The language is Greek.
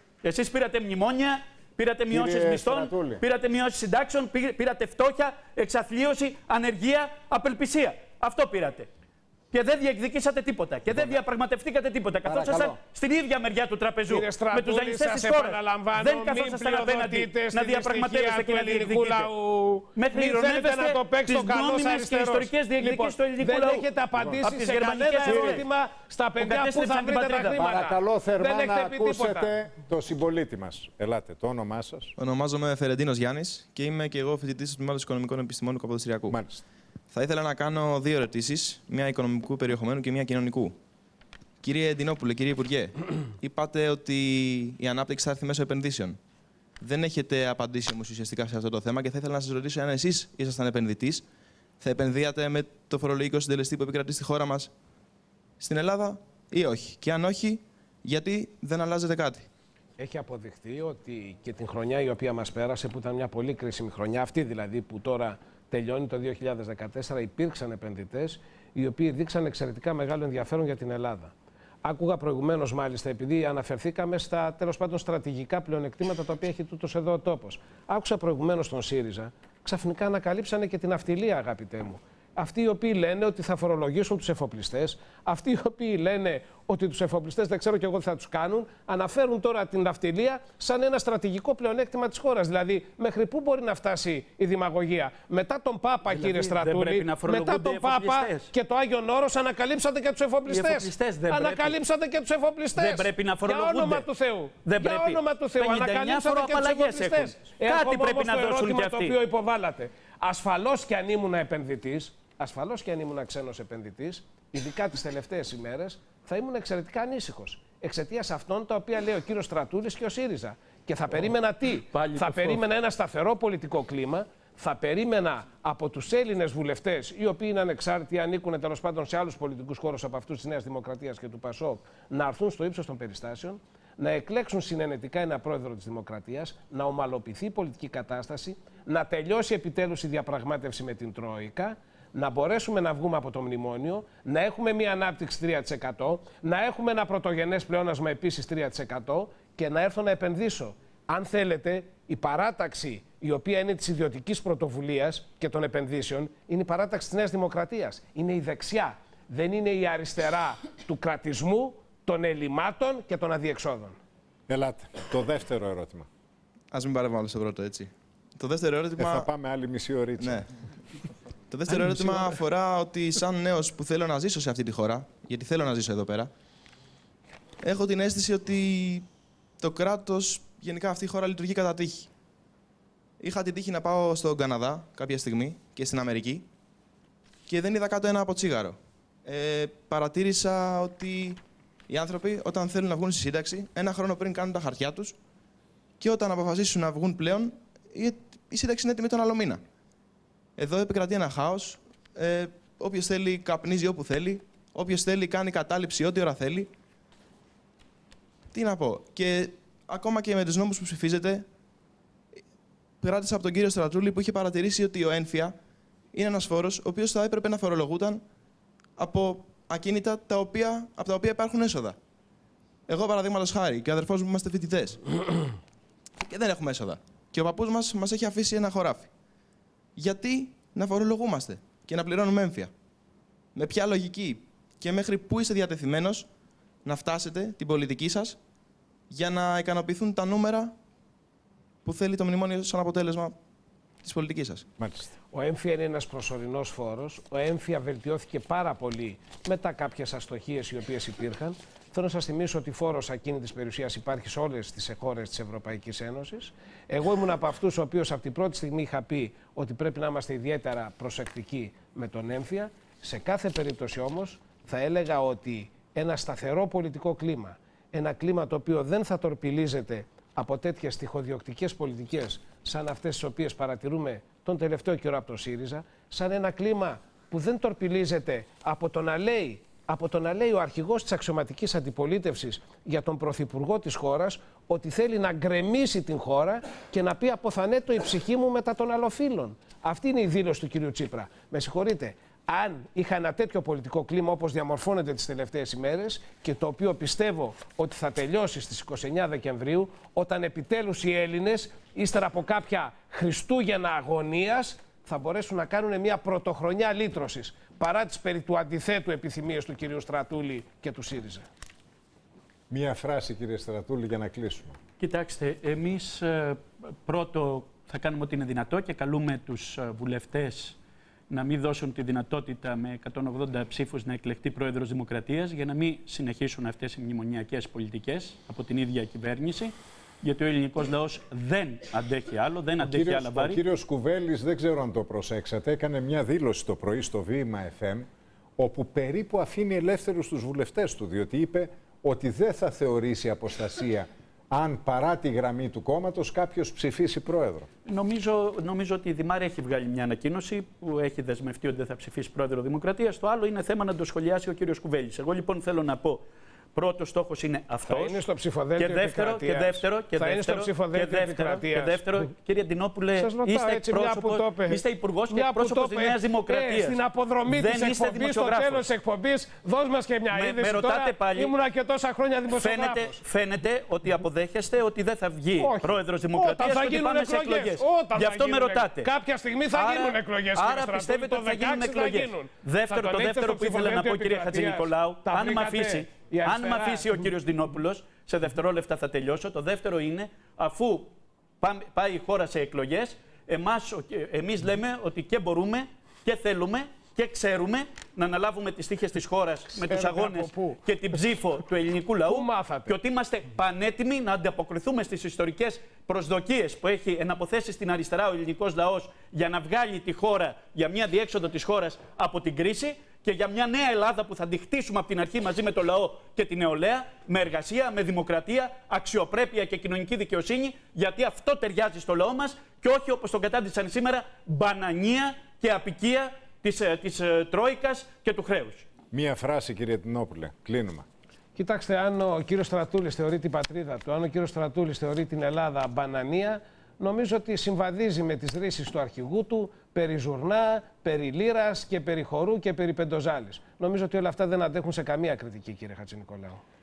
Εσείς πήρατε μνημόνια Πήρατε μειώσεις μισθών, Στρατούλη. πήρατε μειώσεις συντάξεων, πή- πήρατε φτώχεια, εξαθλίωση, ανεργία, απελπισία. Αυτό πήρατε. Και δεν διεκδικήσατε τίποτα. Και δεν διαπραγματευτήκατε τίποτα. Καθώς Παρακαλώ. ήσασταν στην ίδια μεριά του τραπεζού. Κύριε με τους Στρατούλη, δανειστέ σας της χώρας. επαναλαμβάνω, Δεν μην καθόσασταν απέναντι πλειοδοτείτε να στη διαπραγματεύεστε και δυστυχία να του ελληνικού διεκδικείτε. λαού. Μέχρι Μην θέλετε ηρωνεύεστε να το παίξει τις το καλός νόμιμες και αριστερός. ιστορικές διεκδικήσεις Λοιπόν, του ελληνικού δεν λαού. έχετε απαντήσει Από τις σε γερμανικές κανένα σχολές. ερώτημα στα Που παιδιά που θα κατέστρεψαν την βρείτε τα πατρίδα. χρήματα. Παρακαλώ θερμά Δεν να έχετε πει τίποτα. ακούσετε το συμπολίτη μας. Ελάτε, το όνομά σας. Ονομάζομαι Φερεντίνος Γιάννης και είμαι και εγώ φοιτητής του Τμήματος Οικονομικών Επιστημών του Καποδιστριακού. Μάλιστα. Θα ήθελα να κάνω δύο ερωτήσεις, μία οικονομικού περιεχομένου και μία κοινωνικού. Κύριε Εντινόπουλε, κύριε Υπουργέ, είπατε ότι η ανάπτυξη θα έρθει μέσω επενδύσεων. Δεν έχετε απαντήσει όμως ουσιαστικά σε αυτό το θέμα και θα ήθελα να σας ρωτήσω αν εσείς ήσασταν επενδυτής, θα επενδύατε με το φορολογικό συντελεστή που επικρατεί στη χώρα μας στην Ελλάδα ή όχι; Και αν όχι, γιατί δεν αλλάζετε κάτι; Έχει αποδειχθεί ότι και την χρονιά η οποία μας πέρασε, που ήταν μια πολύ κρίσιμη χρονιά, αυτή δηλαδή που τώρα τελειώνει το 2014, υπήρξαν επενδυτές οι οποίοι δείξαν εξαιρετικά μεγάλο ενδιαφέρον για την Ελλάδα. Άκουγα προηγουμένως, μάλιστα, επειδή αναφερθήκαμε στα τέλος πάντων στρατηγικά πλεονεκτήματα τα οποία έχει τούτος εδώ ο τόπος. Άκουσα προηγουμένως τον ΣΥΡΙΖΑ, ξαφνικά ανακαλύψανε και την αυτιλία, αγαπητέ μου. Αυτοί οι οποίοι λένε ότι θα φορολογήσουν τους εφοπλιστές, αυτοί οι οποίοι λένε ότι τους εφοπλιστές δεν ξέρω και εγώ τι θα τους κάνουν, αναφέρουν τώρα την ναυτιλία σαν ένα στρατηγικό πλεονέκτημα της χώρας. Δηλαδή, μέχρι πού μπορεί να φτάσει η δημαγωγία; Μετά τον Πάπα, Δηλαδή, κύριε δεν Στρατούλη, πρέπει να μετά φορολογούνται τον οι Πάπα εφοπλιστές. και το Άγιον Όρος ανακαλύψατε και τους εφοπλιστές. εφοπλιστές δεν πρέπει. Ανακαλύψατε και τους εφοπλιστές. Δεν πρέπει να φορολογούνται. Για όνομα του Θεού. Δεν Για πρέπει. όνομα του Θεού. 59 Ανακαλύψατε και τους φοροαπαλλαγές εφοπλιστές. έχουν. Κάτι πρέπει να δώσουν ερώτημα κι αυτοί. το οποίο υποβάλλατε. Ασφαλώς και αν ήμουν επενδυτής, ασφαλώς και αν ήμουν ξένος επενδυτής, ειδικά τις τελευταίες ημέρες, θα ήμουν εξαιρετικά ανήσυχος. Εξαιτίας αυτών τα οποία λέει ο κύριος Στρατούλης και ο ΣΥΡΙΖΑ. Και θα περίμενα τι; Πάλι θα το φόβο. περίμενα ένα σταθερό πολιτικό κλίμα. Θα περίμενα από τους Έλληνες βουλευτές, οι οποίοι είναι ανεξάρτητοι, ανήκουν τέλος πάντων σε άλλους πολιτικούς χώρους από αυτούς της Νέας Δημοκρατίας και του ΠΑΣΟΚ, να έρθουν στο ύψος των περιστάσεων, να εκλέξουν συνενετικά ένα πρόεδρο της Δημοκρατίας, να ομαλοποιηθεί η πολιτική κατάσταση, να τελειώσει επιτέλους η διαπραγμάτευση με την Τρόικα, να μπορέσουμε να βγούμε από το μνημόνιο, να έχουμε μια ανάπτυξη 3%, να έχουμε ένα πρωτογενές πλεόνασμα επίσης 3% και να έρθω να επενδύσω. Αν θέλετε, η παράταξη η οποία είναι της ιδιωτικής πρωτοβουλίας και των επενδύσεων είναι η παράταξη της Νέας Δημοκρατίας. Είναι η δεξιά. Δεν είναι η αριστερά του κρατισμού, των ελλημάτων και των αδιεξόδων. Ελάτε. Το δεύτερο ερώτημα. Α μην πάρουμε άλλο στο πρώτο, έτσι. Το δεύτερο Ε, ερώτημα. θα πάμε άλλη μισή ωρίτσα. Ναι. Το δεύτερο ερώτημα αφορά ότι σαν νέος που θέλω να ζήσω σε αυτή τη χώρα, γιατί θέλω να ζήσω εδώ πέρα, έχω την αίσθηση ότι το κράτος, γενικά αυτή η χώρα λειτουργεί κατά τύχη. Είχα την τύχη να πάω στον Καναδά κάποια στιγμή και στην Αμερική και δεν είδα κάτω ένα από τσίγαρο. Ε, παρατήρησα ότι οι άνθρωποι όταν θέλουν να βγουν στη σύνταξη, ένα χρόνο πριν κάνουν τα χαρτιά τους και όταν αποφασίσουν να βγουν πλέον, η, η σύνταξη είναι έτοιμη τον άλλο μήνα. Εδώ επικρατεί ένα χάος. Ε, Όποιος θέλει, καπνίζει όπου θέλει. Όποιος θέλει, κάνει κατάληψη ό,τι ώρα θέλει. Τι να πω. Και ακόμα και με τους νόμους που ψηφίζετε, κράτησα από τον κύριο Στρατούλη που είχε παρατηρήσει ότι ο ένφια είναι ένας φόρος ο οποίος θα έπρεπε να φορολογούταν από ακίνητα τα οποία, από τα οποία υπάρχουν έσοδα. Εγώ, παραδείγματος χάρη, και ο αδερφός μου είμαστε φοιτητές. και δεν έχουμε έσοδα. Και ο παππούς μας μας έχει αφήσει ένα χωράφι. Γιατί να φορολογούμαστε και να πληρώνουμε έμφυα; Με ποια λογική; Και μέχρι πού είστε διατεθειμένος να φτάσετε την πολιτική σας για να ικανοποιηθούν τα νούμερα που θέλει το μνημόνιο σαν αποτέλεσμα της πολιτικής σας. Μάλιστα. Ο έμφυα είναι ένας προσωρινός φόρος. Ο έμφυα βελτιώθηκε πάρα πολύ μετά κάποιες αστοχίες οι οποίες υπήρχαν. Θέλω να σας θυμίσω ότι φόρος ακίνητης περιουσίας υπάρχει σε όλες τις χώρες της Ευρωπαϊκής Ένωσης. Εγώ ήμουν από αυτούς ο οποίος από την πρώτη στιγμή είχα πει ότι πρέπει να είμαστε ιδιαίτερα προσεκτικοί με τον έμφυα. Σε κάθε περίπτωση όμως θα έλεγα ότι ένα σταθερό πολιτικό κλίμα, ένα κλίμα το οποίο δεν θα τορπιλίζεται από τέτοιες τυχοδιοκτικές πολιτικές σαν αυτές τις οποίες παρατηρούμε τον τελευταίο καιρό από το ΣΥΡΙΖΑ, σαν ένα κλίμα που δεν τορπιλίζεται από το να λέει, από το να λέει ο αρχηγός της αξιωματικής αντιπολίτευσης για τον πρωθυπουργό της χώρας ότι θέλει να γκρεμίσει την χώρα και να πει αποθανέτω η ψυχή μου μετά των αλλοφύλων. Αυτή είναι η δήλωση του κυρίου Τσίπρα. Με συγχωρείτε. Αν είχα ένα τέτοιο πολιτικό κλίμα όπως διαμορφώνεται τις τελευταίες ημέρες και το οποίο πιστεύω ότι θα τελειώσει στις 29 Δεκεμβρίου όταν επιτέλους οι Έλληνες ύστερα από κάποια Χριστούγεννα αγωνίας θα μπορέσουν να κάνουν μια πρωτοχρονιά λύτρωσης παρά τις περί του αντιθέτου επιθυμίες του κυρίου Στρατούλη και του ΣΥΡΙΖΑ. Μία φράση κύριε Στρατούλη για να κλείσουμε. Κοιτάξτε, εμείς ε, πρώτο θα κάνουμε ό,τι είναι δυνατό και καλούμε τους ε, βουλευτές να μην δώσουν τη δυνατότητα με 180 ψήφους να εκλεχτεί πρόεδρος Δημοκρατίας για να μην συνεχίσουν αυτές οι μνημονιακές πολιτικές από την ίδια κυβέρνηση γιατί ο ελληνικός λαός δεν αντέχει άλλο, δεν αντέχει κύριος, άλλα βάρη. Ο κύριος Κουβέλης, δεν ξέρω αν το προσέξατε, έκανε μια δήλωση το πρωί στο Βήμα FM, όπου περίπου αφήνει ελεύθερους τους βουλευτές του, διότι είπε ότι δεν θα θεωρήσει αποστασία αν παρά τη γραμμή του κόμματος κάποιος ψηφίσει πρόεδρο. Νομίζω, νομίζω ότι η Δημάρη έχει βγάλει μια ανακοίνωση που έχει δεσμευτεί ότι δεν θα ψηφίσει πρόεδρο Δημοκρατίας. Το άλλο είναι θέμα να το σχολιάσει ο κύριος Κουβέλης. Εγώ λοιπόν θέλω να πω Πρώτος στόχος είναι αυτός. Θα είναι στο ψηφοδέλτιο και δεύτερο, και δεύτερο, και θα δεύτερο, είναι στο ψηφοδέλτιο και δεύτερο, και δεύτερο, κύριε Αντινόπουλε, είστε, εκπρόσωπο, είστε υπουργός και εκπρόσωπος της Νέας Δημοκρατίας. Ε, στην αποδρομή της εκπομπής, στο τέλος τη εκπομπής, δώσ' μας και μια με, είδηση. Με ρωτάτε πάλι. Ήμουνα και τόσα χρόνια δημοσιογράφος. Φαίνεται, φαίνεται ότι αποδέχεστε ότι δεν θα βγει πρόεδρος Δημοκρατίας και ότι πάμε σε εκλογές. Γι' αυτό με ρωτάτε. Κάποια στιγμή θα γίνουν εκλογές. Άρα πιστεύετε ότι θα γίνουν εκλογές. Δεύτερο, το δεύτερο που ήθελα να πω, κύριε Χατζηνικολάου, αν με αφήσει αν με αφήσει ο κύριος Δινόπουλος, σε δευτερόλεπτα θα τελειώσω. Το δεύτερο είναι, αφού πάει η χώρα σε εκλογές, εμείς λέμε ότι και μπορούμε και θέλουμε και ξέρουμε να αναλάβουμε τις τύχες της χώρας με τους αγώνες και την ψήφο του ελληνικού λαού και ότι είμαστε πανέτοιμοι να ανταποκριθούμε στις ιστορικές προσδοκίες που έχει εναποθέσει στην αριστερά ο ελληνικός λαός για να βγάλει τη χώρα για μια διέξοδο της χώρας από την κρίση και για μια νέα Ελλάδα που θα τη χτίσουμε από την αρχή μαζί με το λαό και την νεολαία, με εργασία, με δημοκρατία, αξιοπρέπεια και κοινωνική δικαιοσύνη, γιατί αυτό ταιριάζει στο λαό μας και όχι όπως τον κατάντησαν σήμερα, μπανανία και απικία της, ε, της ε, Τρόικας και του χρέους. Μία φράση, κύριε Τινόπουλε. Κλείνουμε. Κοιτάξτε, αν ο κύριος Στρατούλης θεωρεί την πατρίδα του, αν ο κύριος Στρατούλης θεωρεί την Ελλάδα μπανανία, νομίζω ότι συμβαδίζει με τις ρίσεις του αρχηγού του περί Ζουρνά, περί Λύρας και περί Χορού και περί Πεντοζάλης. Νομίζω ότι όλα αυτά δεν αντέχουν σε καμία κριτική, κύριε Χατζηνικολάου.